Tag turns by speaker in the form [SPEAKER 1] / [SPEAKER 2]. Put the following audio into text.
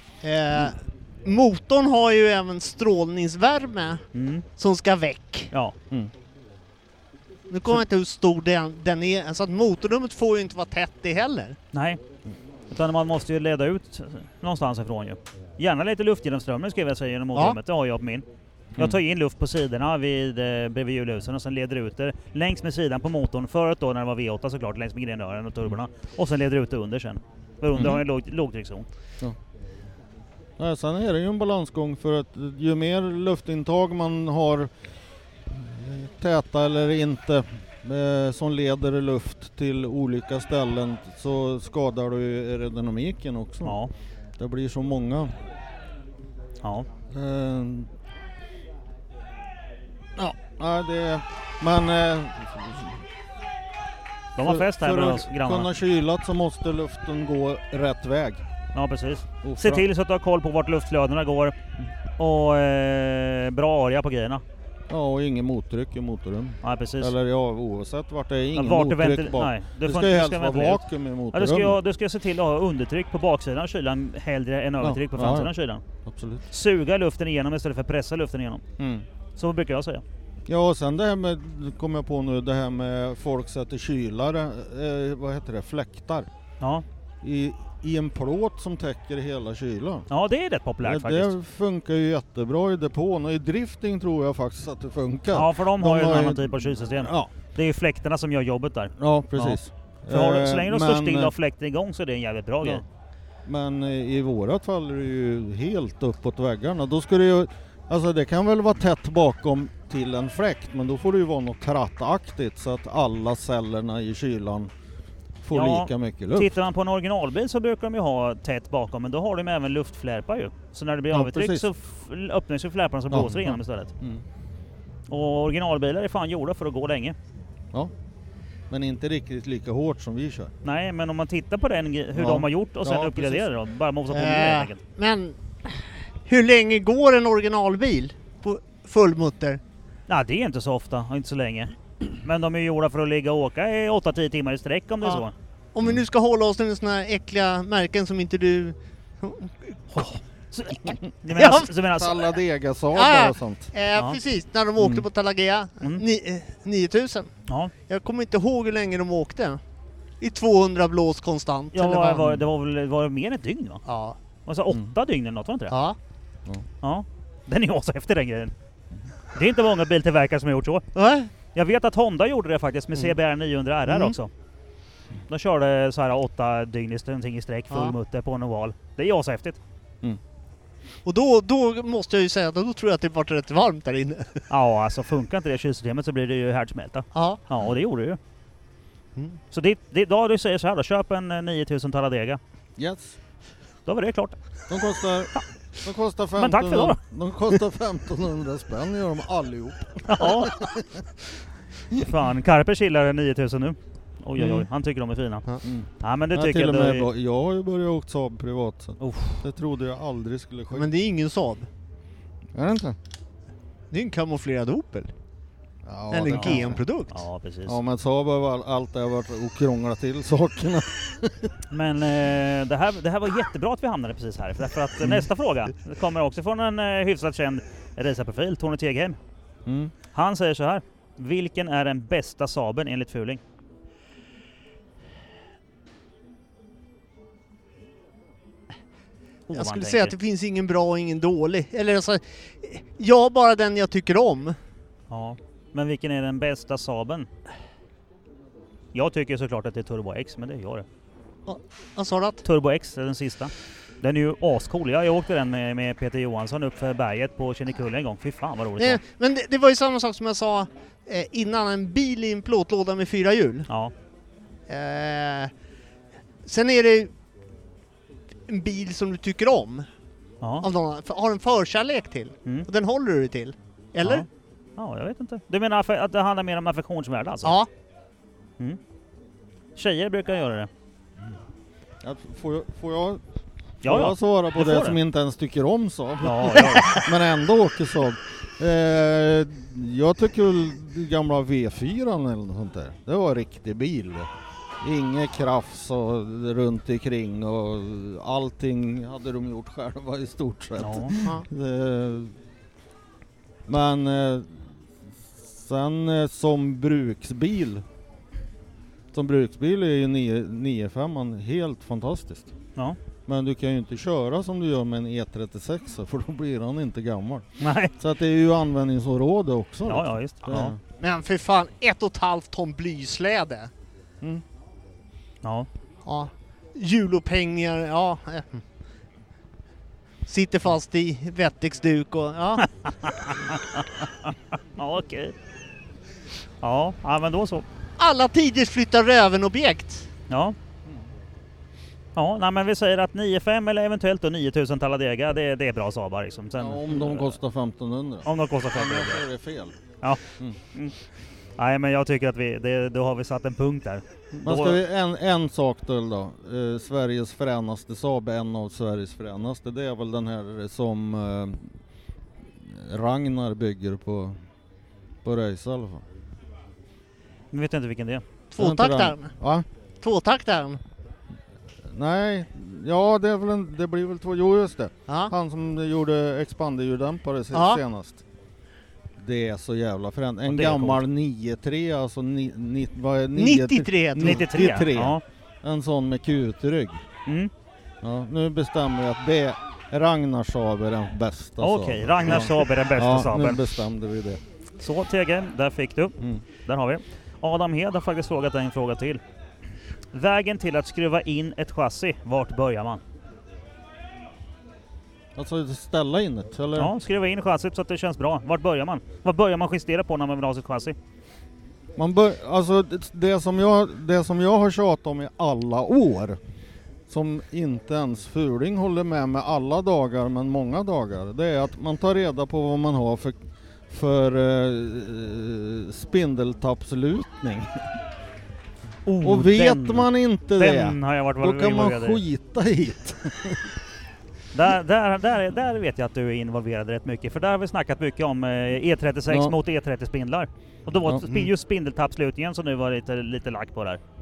[SPEAKER 1] Mm.
[SPEAKER 2] Eh, motorn har ju även strålningsvärme
[SPEAKER 3] Mm.
[SPEAKER 2] som ska väck.
[SPEAKER 3] Ja.
[SPEAKER 2] Nu kommer jag inte hur stor den, den är, så att motorrummet får ju inte vara tätt det heller.
[SPEAKER 3] Nej. Utan man måste ju leda ut någonstans ifrån ju. Gärna lite luftgenomströmning skulle jag vilja säga genom motorrummet, det har jag på min.
[SPEAKER 1] Mm.
[SPEAKER 3] Jag tar ju in luft på sidorna vid, eh, bredvid hjulhusen och sen leder ut det längs med sidan på motorn. Förut då när det var V8 såklart, längs med grenrören och turborna. Och sen leder ut det under sen. För under
[SPEAKER 1] Mm.
[SPEAKER 3] har jag en låg, lågtryckszon.
[SPEAKER 1] Nej, sen är det ju en balansgång för att ju mer luftintag man har eh, täta eller inte eh, som leder luft till olika ställen så skadar du ju aerodynamiken också.
[SPEAKER 3] Ja.
[SPEAKER 1] Det blir så många.
[SPEAKER 3] ja.
[SPEAKER 1] Eh, ja, nej, det, men eh,
[SPEAKER 3] De har fest här
[SPEAKER 1] för
[SPEAKER 3] bland oss
[SPEAKER 1] att kunna
[SPEAKER 3] grannarna.
[SPEAKER 1] kyla så måste luften gå rätt väg.
[SPEAKER 3] Ja precis.
[SPEAKER 1] Och
[SPEAKER 3] Se
[SPEAKER 1] fram-
[SPEAKER 3] till så att du har koll på vart luftflödena går. Och eh, bra area på grejerna.
[SPEAKER 1] Ja, och ingen mottryck i motorrum.
[SPEAKER 3] Ja precis.
[SPEAKER 1] Eller ja, oavsett vart det är, ingen
[SPEAKER 3] Vart du
[SPEAKER 1] mottryck
[SPEAKER 3] ventil-
[SPEAKER 1] bara.
[SPEAKER 3] Nej,
[SPEAKER 1] Det
[SPEAKER 3] du får
[SPEAKER 1] ska ju
[SPEAKER 3] inte-
[SPEAKER 1] helst
[SPEAKER 3] ska
[SPEAKER 1] vara
[SPEAKER 3] ventilera ut.
[SPEAKER 1] vakuum i
[SPEAKER 3] Ja, då,
[SPEAKER 1] motorrummet.
[SPEAKER 3] ska jag, då ska jag se till att ha undertryck på baksidan av kylan hellre än övertryck på
[SPEAKER 1] ja,
[SPEAKER 3] framsidan
[SPEAKER 1] ja.
[SPEAKER 3] av kylan.
[SPEAKER 1] Absolut.
[SPEAKER 3] Suga luften igenom istället för att pressa luften igenom. Så brukar jag säga.
[SPEAKER 1] Mm. Ja, och sen det här med, kom jag på nu, det här med folk sätter kylare, eh, vad heter det, fläktar
[SPEAKER 3] Ja,
[SPEAKER 1] i, i en plåt som täcker hela kylan.
[SPEAKER 3] ja det är rätt populärt
[SPEAKER 1] Det,
[SPEAKER 3] faktiskt.
[SPEAKER 1] det funkar ju jättebra i depån och i drifting tror jag faktiskt att det funkar.
[SPEAKER 3] Ja, för de har
[SPEAKER 1] de
[SPEAKER 3] ju
[SPEAKER 1] har
[SPEAKER 3] en
[SPEAKER 1] ju-
[SPEAKER 3] annan typ av kylsystem.
[SPEAKER 1] ja,
[SPEAKER 3] Det är ju fläktarna som gör jobbet där.
[SPEAKER 1] ja, precis.
[SPEAKER 3] För har du,
[SPEAKER 1] Eh,
[SPEAKER 3] så länge de står
[SPEAKER 1] men-
[SPEAKER 3] stilla och fläkten igång så är det en jävligt bra grej.
[SPEAKER 1] Men i vårat fall är det ju helt uppåt väggarna. Då ska det ju, alltså det kan väl vara tätt bakom till en fläkt men då får det ju vara något trattaktigt så att alla cellerna i kylan får
[SPEAKER 3] Ja,
[SPEAKER 1] lika mycket luft.
[SPEAKER 3] Tittar man på en originalbil så brukar de ju ha tätt bakom, men då har de även luftflärpar ju. Så när det blir
[SPEAKER 1] Ja,
[SPEAKER 3] övertryck
[SPEAKER 1] precis.
[SPEAKER 3] så f- öppnas ju flärparna som
[SPEAKER 1] Ja,
[SPEAKER 3] blåser
[SPEAKER 1] ja.
[SPEAKER 3] igenom istället.
[SPEAKER 1] Mm.
[SPEAKER 3] Och originalbilar är fan gjorda för att gå länge.
[SPEAKER 1] Men inte riktigt lika hårt som vi kör.
[SPEAKER 3] Nej, men om man tittar på den, hur
[SPEAKER 1] Ja.
[SPEAKER 3] de har gjort och sen
[SPEAKER 1] Ja,
[SPEAKER 3] uppgraderar dem. Bara mosa på mer helt
[SPEAKER 2] Eh,
[SPEAKER 3] enkelt.
[SPEAKER 2] men hur länge går en originalbil på fullmutter?
[SPEAKER 3] Nej, det är inte så ofta och inte så länge. Men de är ju gjorda för att ligga och åka i 8-10 timmar i sträck om det är
[SPEAKER 2] Ja.
[SPEAKER 3] så.
[SPEAKER 2] Om vi nu ska hålla oss till sådana här äckliga märken som inte du...
[SPEAKER 3] så du menar,
[SPEAKER 2] Ja.
[SPEAKER 3] du menar, så,
[SPEAKER 1] Salladegasadar och sånt.
[SPEAKER 2] Eh,
[SPEAKER 3] Alltså, eh, Ja.
[SPEAKER 2] Precis, när de åkte
[SPEAKER 1] Mm.
[SPEAKER 2] på Talagea
[SPEAKER 3] Mm.
[SPEAKER 2] ni, eh, 9000.
[SPEAKER 3] ja,
[SPEAKER 2] Jag kommer inte ihåg hur länge de åkte. I 200 blås konstant.
[SPEAKER 3] ja
[SPEAKER 2] eller
[SPEAKER 3] var,
[SPEAKER 2] vad?
[SPEAKER 3] var, det var väl var det mer än ett dygn va?
[SPEAKER 2] Ja.
[SPEAKER 3] Alltså åtta
[SPEAKER 2] Mm.
[SPEAKER 3] dygn eller något, var det inte det? Ja.
[SPEAKER 2] ja.
[SPEAKER 3] Den är ju efter den grejen. Det är inte många biltillverkare som har gjort så.
[SPEAKER 2] Va?
[SPEAKER 3] Jag vet att Honda gjorde det faktiskt med
[SPEAKER 2] Mm.
[SPEAKER 3] CBR 900 RR
[SPEAKER 2] Mm.
[SPEAKER 3] också. De körde så här åtta dygn i, någonting i sträck, full
[SPEAKER 2] Ja.
[SPEAKER 3] mutter på en oval. Det är ju ashäftigt.
[SPEAKER 2] Och då, då måste jag ju säga att då tror jag att det vart rätt varmt där inne.
[SPEAKER 3] Ja, alltså funkar inte det kylsystemet så blir det ju härdsmälta.
[SPEAKER 2] Ja.
[SPEAKER 3] Ja, och det gjorde det ju.
[SPEAKER 2] Mm.
[SPEAKER 3] Så det, det, då du säger så här då, köp en eh, 9000 Talladega.
[SPEAKER 1] Yes.
[SPEAKER 3] Då var det klart.
[SPEAKER 1] De kostar, de kostar, 1500,
[SPEAKER 3] Men tack för idag
[SPEAKER 1] de kostar 1500 spänn gör de allihop.
[SPEAKER 3] Ja. Fan, Karper chillar 9000 nu. Oj oj oj,
[SPEAKER 1] Mm.
[SPEAKER 3] han tycker de är fina.
[SPEAKER 2] Ja.
[SPEAKER 3] Nej men det
[SPEAKER 1] Ja,
[SPEAKER 3] tycker
[SPEAKER 1] till
[SPEAKER 3] jag.
[SPEAKER 1] och
[SPEAKER 3] det
[SPEAKER 1] med
[SPEAKER 3] är-
[SPEAKER 1] bra. Jag har ju börjat åka Saab privat. Så.
[SPEAKER 3] Uff.
[SPEAKER 1] Det trodde jag aldrig skulle ske.
[SPEAKER 2] Men det är ingen Saab.
[SPEAKER 1] är det inte?
[SPEAKER 2] Det är en kamouflerad Opel.
[SPEAKER 1] Ja, det
[SPEAKER 2] Eller
[SPEAKER 3] kanske.
[SPEAKER 2] GM-produkt.
[SPEAKER 3] Ja, precis.
[SPEAKER 1] Ja men Saab har väl allt det har varit och krånglat till sakerna.
[SPEAKER 3] Men eh, det, här, det här var jättebra att vi hamnade precis här. För att
[SPEAKER 2] Mm.
[SPEAKER 3] eh, nästa fråga kommer också från en eh, hyfsat känd racerprofil, Tony Tegheim.
[SPEAKER 1] Mm.
[SPEAKER 3] Han säger så här. Vilken är den bästa Saaben enligt Fuling? Oh,
[SPEAKER 2] Jag
[SPEAKER 3] man
[SPEAKER 2] skulle
[SPEAKER 3] tänker.
[SPEAKER 2] säga att typ- det finns ingen bra och ingen dålig. Eller alltså, eh, jag bara den jag tycker om.
[SPEAKER 3] Ja. Men vilken är den bästa Saaben? Jag tycker såklart att det är Turbo X, men det gör det.
[SPEAKER 2] Vad sa du att?
[SPEAKER 3] Turbo X är den sista. Den är ju ascool. Jag, jag åkte den med, med Peter Johansson upp för berget på Kinnekulle en gång. Fy fan vad roligt det
[SPEAKER 2] Nej,
[SPEAKER 3] var.
[SPEAKER 2] Eh, men det, det var ju samma sak som jag sa eh, innan, en bil i en plåtlåda med fyra hjul.
[SPEAKER 3] Ja,
[SPEAKER 2] Eh, sen är det en bil som du tycker om,
[SPEAKER 3] ja.
[SPEAKER 2] av någon, för- har en förkärlek till.
[SPEAKER 3] Mm.
[SPEAKER 2] Och den håller du dig till. Eller?
[SPEAKER 3] Ja. ja, jag vet inte. Du menar affe- att det handlar mer om affektionsvärde alltså?
[SPEAKER 2] Ja.
[SPEAKER 3] Tjejer brukar göra det.
[SPEAKER 1] Ja, Får jag, får jag,
[SPEAKER 3] Ja,
[SPEAKER 1] får
[SPEAKER 3] ja.
[SPEAKER 1] jag svara på
[SPEAKER 3] Du
[SPEAKER 1] det
[SPEAKER 3] får
[SPEAKER 1] som
[SPEAKER 3] det.
[SPEAKER 1] inte ens tycker om Saab?
[SPEAKER 3] ja, ja.
[SPEAKER 1] Men ändå åker Saab. Eh, jag tycker väl gamla V4 eller något sånt där. Det var en riktig bil. Inget krafs och runt omkring och allting hade de gjort själva i stort sett.
[SPEAKER 3] ja.
[SPEAKER 2] ja.
[SPEAKER 1] Eh, Men eh, sen eh, som bruksbil. Som bruksbil är ju 9 9-5 helt fantastiskt.
[SPEAKER 3] Ja.
[SPEAKER 1] Men du kan ju inte köra som du gör med en E36 för då blir han inte gammal.
[SPEAKER 3] Nej.
[SPEAKER 1] Så att det är ju användningsområde också. liksom.
[SPEAKER 3] Ja, ja, just.
[SPEAKER 1] Det-
[SPEAKER 3] Ja.
[SPEAKER 2] Men för fan, ett och ett halvt ton blysläde.
[SPEAKER 1] Mm.
[SPEAKER 3] ja.
[SPEAKER 2] Ja. Hjulupphängningar, ja. eh. Sitter fast i vettexduk och ja.
[SPEAKER 3] Ja, okej. Ja, ja, men då så.
[SPEAKER 2] Alla tiders flyttar röven-objekt.
[SPEAKER 3] Ja. Ja, nej, men vi säger att 9,5 eller eventuellt då 9000 Talladega, det, det är bra Saabar liksom. Sen,
[SPEAKER 1] Ja, om de kostar 1500.
[SPEAKER 3] Om de kostar 500.
[SPEAKER 1] Annars är det fel.
[SPEAKER 3] Nej, men jag tycker att vi, det, då har vi satt en punkt där.
[SPEAKER 1] Men
[SPEAKER 3] Då-
[SPEAKER 1] ska vi, en, en sak till då. Eh, Sveriges fränaste Saab, en av Sveriges fränaste. Det är väl den här som eh, Ragnar bygger på, på Röjs i alla fall.
[SPEAKER 3] Nu vet jag inte vilken det är.
[SPEAKER 2] Tvåtaktaren.
[SPEAKER 1] Va?
[SPEAKER 2] Tvåtaktaren.
[SPEAKER 1] Nej, ja det, är väl en, det blir väl två, jo just det.
[SPEAKER 2] Ja.
[SPEAKER 1] Han som gjorde expanderljuddämpare se-
[SPEAKER 2] Ja.
[SPEAKER 1] senast. Det är så jävla fränt. En
[SPEAKER 3] det är
[SPEAKER 1] gammal 9-3, alltså ni, ni, vad är
[SPEAKER 2] 93 heter
[SPEAKER 1] Mm,
[SPEAKER 2] det.
[SPEAKER 3] 93.
[SPEAKER 1] 93.
[SPEAKER 3] Ja.
[SPEAKER 1] En sån med kutrygg.
[SPEAKER 3] Mm.
[SPEAKER 1] Ja, nu bestämmer vi att det Ragnar Saab är den bästa
[SPEAKER 3] Okej,
[SPEAKER 1] Saaben.
[SPEAKER 3] Ragnar
[SPEAKER 1] ja.
[SPEAKER 3] Saab är den bästa
[SPEAKER 1] ja,
[SPEAKER 3] Saaben.
[SPEAKER 1] nu bestämde vi det.
[SPEAKER 3] Så TG, där fick du.
[SPEAKER 1] Mm.
[SPEAKER 3] Där har vi. Adam Hed har faktiskt frågat en fråga till. Vägen till att skruva in ett chassi, vart börjar man?
[SPEAKER 1] Alltså ställa in det, eller?
[SPEAKER 3] Ja, skruva in chassit så att det känns bra. Vart börjar man? Vad börjar man justera på när man vill ha sitt chassi?
[SPEAKER 1] Man bör, alltså det, det, som jag, det som jag har tjatat om i alla år, som inte ens Fuling håller med med alla dagar, men många dagar, det är att man tar reda på vad man har för, för eh, spindeltappslutning.
[SPEAKER 3] Oh,
[SPEAKER 1] Och vet
[SPEAKER 3] den,
[SPEAKER 1] man inte
[SPEAKER 3] Den
[SPEAKER 1] det,
[SPEAKER 3] har jag varit
[SPEAKER 1] då kan man
[SPEAKER 3] involverad i.
[SPEAKER 1] skita i det.
[SPEAKER 3] Där, där, där, är- där vet jag att du är involverad rätt mycket, för där har vi snackat mycket om eh, E36
[SPEAKER 1] Ja.
[SPEAKER 3] mot E30-spindlar. Och då var
[SPEAKER 1] Ja,
[SPEAKER 3] det
[SPEAKER 1] mm.
[SPEAKER 3] spi- just spindeltappslutningen som nu var lite, lite lack på där.